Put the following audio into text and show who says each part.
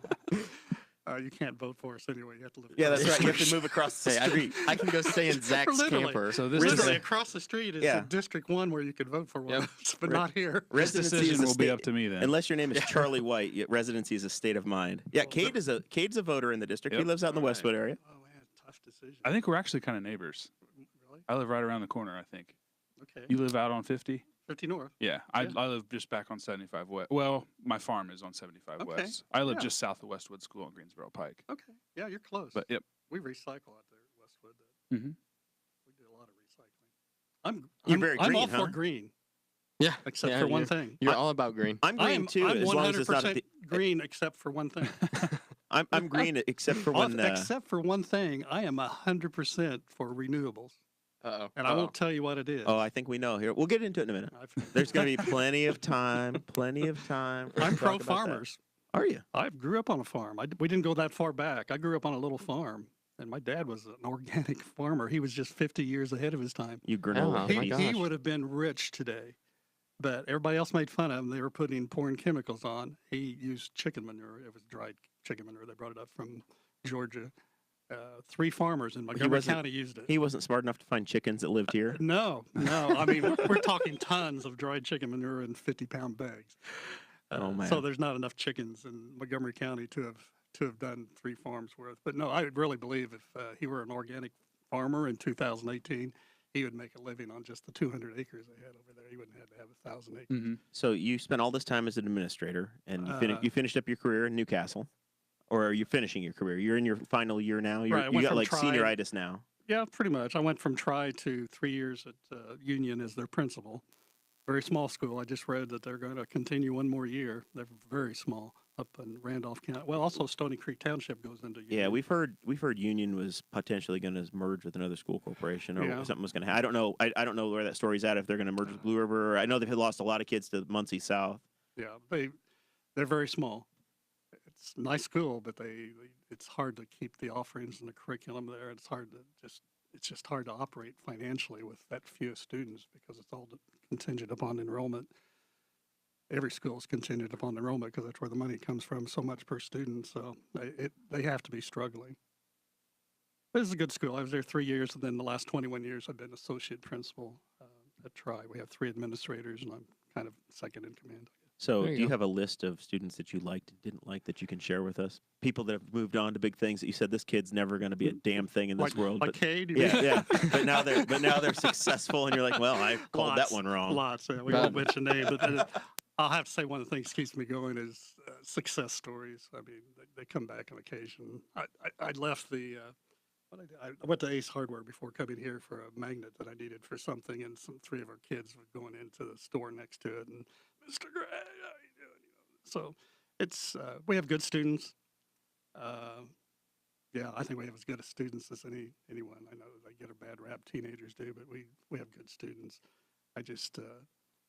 Speaker 1: you.
Speaker 2: Uh, you can't vote for us anyway. You have to live.
Speaker 3: Yeah, that's
Speaker 2: across
Speaker 3: right.
Speaker 2: the
Speaker 3: You have to
Speaker 2: street.
Speaker 3: move across the
Speaker 1: Hey, I,
Speaker 3: street.
Speaker 1: I can go stay in Zach's
Speaker 2: Literally.
Speaker 1: camper.
Speaker 4: So this
Speaker 3: Really?
Speaker 4: is
Speaker 2: Literally
Speaker 4: a-
Speaker 2: across the street is
Speaker 3: Yeah.
Speaker 2: the District One where you could vote for one,
Speaker 4: Yep.
Speaker 2: of us, but
Speaker 3: Right.
Speaker 2: not here.
Speaker 4: this decision will be up to me then.
Speaker 3: Unless your name is Charlie White, yet residency is a state of mind. Yeah, Cade is a Cade's a voter in the district. He
Speaker 4: Yep.
Speaker 3: lives out in the
Speaker 2: All right.
Speaker 3: Westwood area.
Speaker 2: Oh man, tough decision.
Speaker 4: I think we're actually kind of neighbors.
Speaker 2: really
Speaker 4: I live right around the corner. I think
Speaker 2: okay.
Speaker 4: you live out on fifty.
Speaker 2: Fifty North.
Speaker 4: Yeah, I,
Speaker 2: Yeah.
Speaker 4: I live just back on seventy five west. Well, my farm is on seventy five
Speaker 2: Okay,
Speaker 4: west. I live
Speaker 2: yeah.
Speaker 4: just south of Westwood School on Greensboro Pike.
Speaker 2: Okay. Yeah, you're close.
Speaker 4: But yep,
Speaker 2: we recycle out there at Westwood. Uh,
Speaker 4: Mhm.
Speaker 2: We did a lot of recycling. I'm.
Speaker 3: Mm-hmm. You're
Speaker 2: I'm,
Speaker 3: very
Speaker 2: I'm all
Speaker 3: green, huh?
Speaker 2: for green,
Speaker 1: yeah,
Speaker 2: except
Speaker 1: yeah,
Speaker 2: for one
Speaker 1: you're-
Speaker 2: thing.
Speaker 1: You're all about green.
Speaker 3: I'm green
Speaker 2: I'm,
Speaker 3: too,
Speaker 2: I'm
Speaker 3: as long as it's not.
Speaker 2: 100%
Speaker 3: At the,
Speaker 2: green, except for one thing.
Speaker 3: I'm I'm green except for
Speaker 2: Off-
Speaker 3: when. Uh,
Speaker 2: except for one thing, I am hundred percent for renewables,
Speaker 1: Uh-oh.
Speaker 2: and I won't tell you what it is.
Speaker 3: oh, I think we know here. We'll get into it in a minute.
Speaker 2: I've-
Speaker 3: There's going to be plenty of time. Plenty of time. for us
Speaker 2: I'm
Speaker 3: to talk
Speaker 2: pro
Speaker 3: about that.
Speaker 2: farmers.
Speaker 3: Are you?
Speaker 2: I grew up on a farm. I d we didn't go that far back. I grew up on a little farm, and my dad was an organic farmer. He was just 50 years ahead of his time.
Speaker 3: You granola.
Speaker 1: Oh
Speaker 2: he,
Speaker 1: my
Speaker 2: he
Speaker 1: gosh.
Speaker 2: would have been rich today, but everybody else made fun of him. They were putting pouring chemicals on. He used chicken manure. It was dried chicken manure. They brought it up from Georgia. Uh, three farmers in Montgomery
Speaker 3: wasn't-
Speaker 2: County used it.
Speaker 3: He wasn't smart enough to find chickens that lived here.
Speaker 2: No, no. I mean, we're, we're talking tons of dried chicken manure in fifty-pound bags. Uh,
Speaker 3: Oh,
Speaker 2: So
Speaker 3: man.
Speaker 2: there's not enough chickens in Montgomery County to have to have done three farms worth. But no, I really believe if uh, he were an organic farmer in 2018, he would make a living on just the 200 acres they had over there. He wouldn't have to have a thousand acres.
Speaker 4: Mhm.
Speaker 3: So you spent all this time as an administrator, and you, fin-
Speaker 2: Uh,
Speaker 3: you finished up your career in Newcastle, or are you finishing your career? You're in your final year now. You're,
Speaker 2: Right, I
Speaker 3: you
Speaker 2: went
Speaker 3: got
Speaker 2: from
Speaker 3: like
Speaker 2: tri-
Speaker 3: senioritis now.
Speaker 2: Yeah, pretty much. I went from Tri to three years at uh, Union as their principal. Very small school. I just read that they're going to continue one more year. They're very small up in Randolph County. Well, also Stony Creek Township goes into Union.
Speaker 3: Yeah, we've heard we've heard Union was potentially going to merge with another school corporation, or
Speaker 2: Yeah. Uh.
Speaker 3: something was going to. I don't know. I, I don't know where that story's at. If they're going to merge with Blue River, or I know they've had lost a lot of kids to Muncie South.
Speaker 2: Yeah, they they're very small. It's a nice school, but they it's hard to keep the offerings and the curriculum there. It's hard to just it's just hard to operate financially with that few students because it's all contingent upon enrollment. Every school is contingent upon enrollment because that's where the money comes from. So much per student, so they it, they have to be struggling. This is a good school. I was there three years, and then the last 21 years I've been associate principal uh, at Tri. We have three administrators, and I'm kind of second in command.
Speaker 3: So,
Speaker 1: There
Speaker 3: do
Speaker 1: you
Speaker 3: you
Speaker 1: go.
Speaker 3: have a list of students that you liked and didn't like that you can share with us? People that have moved on to big things that you said this kid's never going to be a damn thing in this
Speaker 2: Mm, like,
Speaker 3: world.
Speaker 2: Like
Speaker 3: but,
Speaker 2: Cade, you
Speaker 3: yeah,
Speaker 2: mean?
Speaker 3: yeah. But now they're but now they're successful, and you're like, well, I called
Speaker 2: Lots,
Speaker 3: that one wrong.
Speaker 2: Lots. Yeah, we
Speaker 1: Bad.
Speaker 2: won't mention names, but uh, I'll have to say one of the things that keeps me going is uh, success stories. I mean, they, they come back on occasion. I, I, I left the. Uh, what I, did- I- I went to Ace Hardware before coming here for a magnet that I needed for something, and some three of our kids were going into the store next to it, and Mr. Gray, how you doing? You know, so it's uh, we have good students. Uh, yeah, I think we have as good a students as any anyone. I know they get a bad rap, teenagers do, but we we have good students. I just uh,